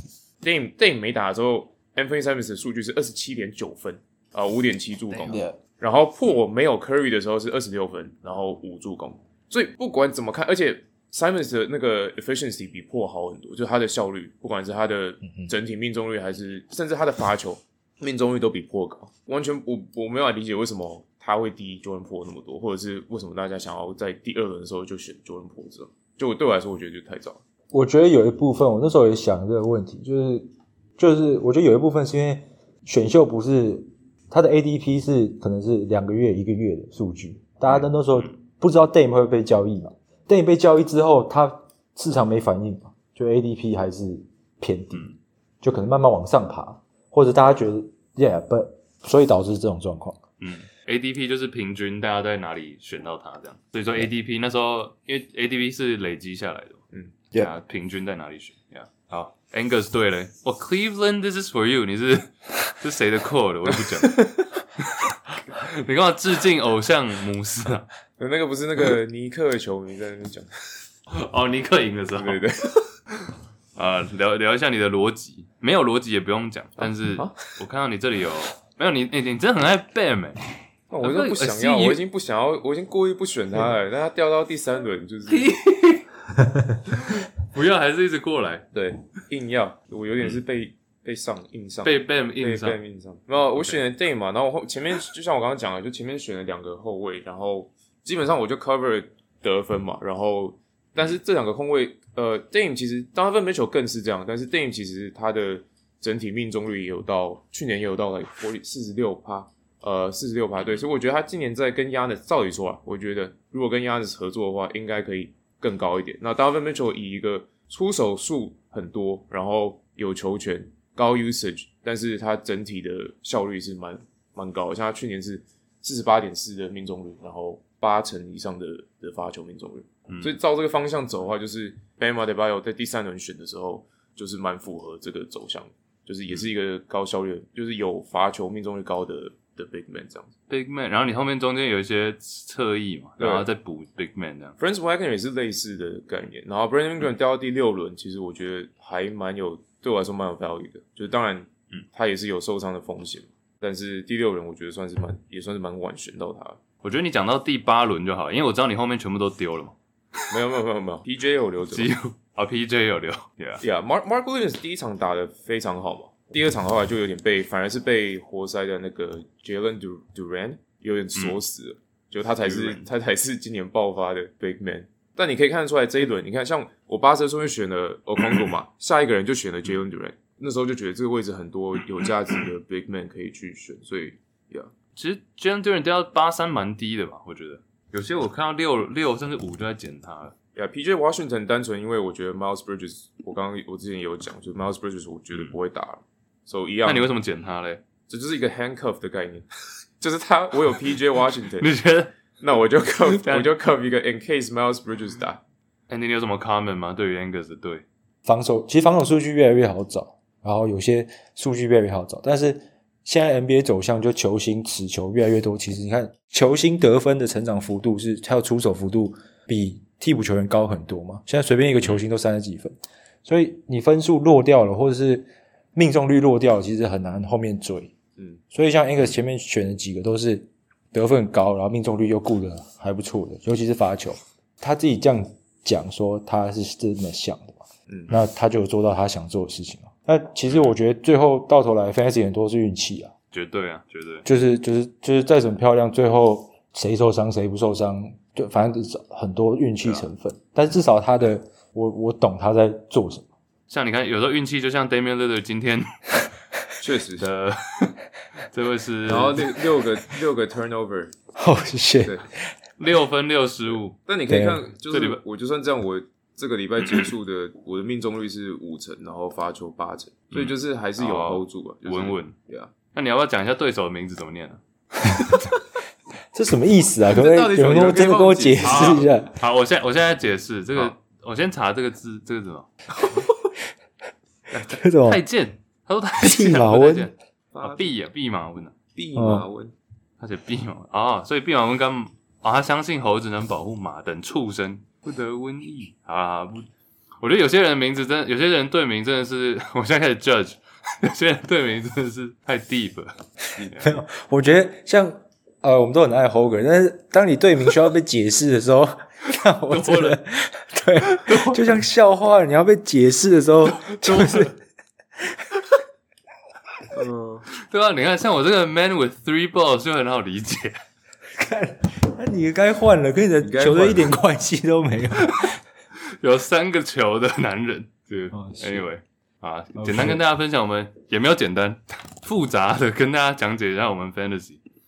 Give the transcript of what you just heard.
，Dame Dame 没打之后，Anthony Simons 的数据是二十七点九分啊，五点七助攻。然后破没有 Curry 的时候是二十六分，然后五助攻。所以不管怎么看，而且 Simons 的那个 efficiency 比破好很多，就是他的效率，不管是他的整体命中率，还是甚至他的罚球命中率都比破高。完全我我没有办法理解为什么他会低 Jordan 破那么多，或者是为什么大家想要在第二轮的时候就选 Jordan 破这种。就我对我来说，我觉得就太早了。我觉得有一部分，我那时候也想这个问题，就是就是我觉得有一部分是因为选秀不是它的 ADP 是可能是两个月一个月的数据，大家都那时候不知道 Dame 会不会被交易嘛？Dame 被交易之后，它市场没反应嘛，就 ADP 还是偏低，嗯就可能慢慢往上爬，或者大家觉得 Yeah but 所以导致这种状况。嗯，ADP 就是平均大家在哪里选到它这样，所以说 ADP 那时候因为 ADP 是累积下来的，嗯，对 Yeah 啊，平均在哪里选，yeah，好，Angus 对嘞，哇，Cleveland，this is for you，你是是谁的 call 的？我也不讲， 你干嘛致敬偶像姆斯啊？呃那个不是那个尼克球迷在那边讲，哦，尼克赢的时候，对对对， 啊、聊聊一下你的逻辑，没有逻辑也不用讲，但是啊我看到你这里有。没有你，你你真的很爱 Bam 哎、那哦我就不想要， I see you- 我已经不想要，我已经故意不选他了，让他掉到第三轮就是。不要还是一直过来对，硬要，我有点是被、被上硬上，被 Bam 被硬上被，硬上。没有，我选了 Day 嘛，然后我后前面就像我刚刚讲的，就前面选了两个后卫，然后基本上我就 cover 得分嘛，然后但是这两个空位，呃，Dame 其实 Donovan Mitchell 更是这样，但是 Dame 其实他的整体命中率也有到去年也有到来 f o 四十六趴，呃，四十六趴对，所以我觉得他今年在跟 Yanis，照理说啊，我觉得如果跟 Yanis 合作的话，应该可以更高一点。那 Donovan Mitchell 以一个出手数很多，然后有球权、高 usage，但是他整体的效率是蛮蛮高的，像他去年是四十八点四的命中率，然后八成以上的的发球命中率。嗯所以照这个方向走的话，就是 Bama d e b a y o 在第三轮选的时候，就是蛮符合这个走向，就是也是一个高效率，就是有罚球命中率高的的 big man 这样子。 Big Man，然后你后面中间有一些侧翼嘛，对然后再补 Big Man 这样。 Franz Wagner 也是类似的概念，然后 Brandon Ingram 掉到第六轮，其实我觉得还蛮有，对我来说蛮有 value 的。就是当然，嗯，他也是有受伤的风险，但是第六轮我觉得算是蛮，也算是蛮晚选到他的。我觉得你讲到第八轮就好了，因为我知道你后面全部都丢了嘛，没有没有没有没有，PJ 有留着只有 啊 PJ 有留，Yeah， Yeah，Mark Mark Williams 第一场打的非常好嘛，第二场后来就有点被，反而是被活塞的那个 Jalen Du- Duran 有点锁死了，就他才是 Duran 他才是今年爆发的 big man。但你可以看得出来这一轮，你看像我巴车顺便选了 Okongo 嘛，下一个人就选了 Jalen Duran，那时候就觉得这个位置很多有价值的 big man 可以去选，所以其实 Jalen Duran 掉到八三蛮低的吧，我觉得有些我看到六六甚至五就在捡他了。呀、p j Washington 单纯因为我觉得 Miles Bridges，我刚刚我之前也有讲，就 Miles Bridges 我觉得不会打了，所、以一样。那你为什么捡他嘞？这就是一个 handcuff 的概念， 就是他我有 PJ 你 Washington，觉得？那我就 cuff 样我就 cuff 一个 in case Miles Bridges 打。哎，你有什么 comment 吗？对于 Angus 的队，防守其实防守数据越来越好找，然后有些数据越来越好找，但是现在 NBA 走向就球星持球越来越多。其实你看，球星得分的成长幅度是还有出手幅度比替补球员高很多嘛。现在随便一个球星都三十几分，所以你分数落掉了，或者是命中率落掉了，其实很难后面追。嗯，所以像 Angus 前面选的几个都是得分很高，然后命中率又顾得还不错的，尤其是罚球。他自己这样讲说他是这么想的嘛，嗯那他就有做到他想做的事情了。那其实我觉得最后到头来，fantasy 很多是运气啊，绝对啊，绝对。就是就是就是再怎么漂亮，最后谁受伤谁不受伤，就反正很多运气啊成分。但是至少他的我我懂他在做 什么。像你看，有时候运气就像 Damian l i l l a r 今天确实。 的这位是，然后六六个六个 turnover，哦，谢谢对。六分六十五，但你可以对看，就这礼拜是我就算这样，我这个礼拜结束的我的命中率是五成，然后发球八成，所以就是还是有哦 hold 住啊，就是稳。稳。对啊，那你要不要讲一下对手的名字怎么念啊呢、这什么意思 啊？可不可以这到底什么有人跟我可以真的跟我解释一 下？好，我现在我现在解释这个好，我先查这个字，这个字么？这种太监，他说太监，弼哦马不是太监啊发弼呀弼马温啊，弼马温，他写弼马啊，所以弼马温跟啊，他相信猴子能保护马等畜生不得瘟疫啊。不，我觉得有些人名字真的，有些人队名真的是， 我现在开始 judge，有些人队名真的是太 deep 了。 我觉得像呃，我们都很爱 Hogan，但是当你队名需要被解释的时候， 那我真的对，就像笑话，你要被解释的时候，就是嗯，对啊，你看像我这个 man with three balls 就很好理解。看，那你该换了，跟你的该换球队一点关系都没有。有三个球的男人。对、哦是 a n y w a y 啊， OK 简单跟大家分享，我们也没有简单， 复杂的跟大家讲解一下我们 fantasy。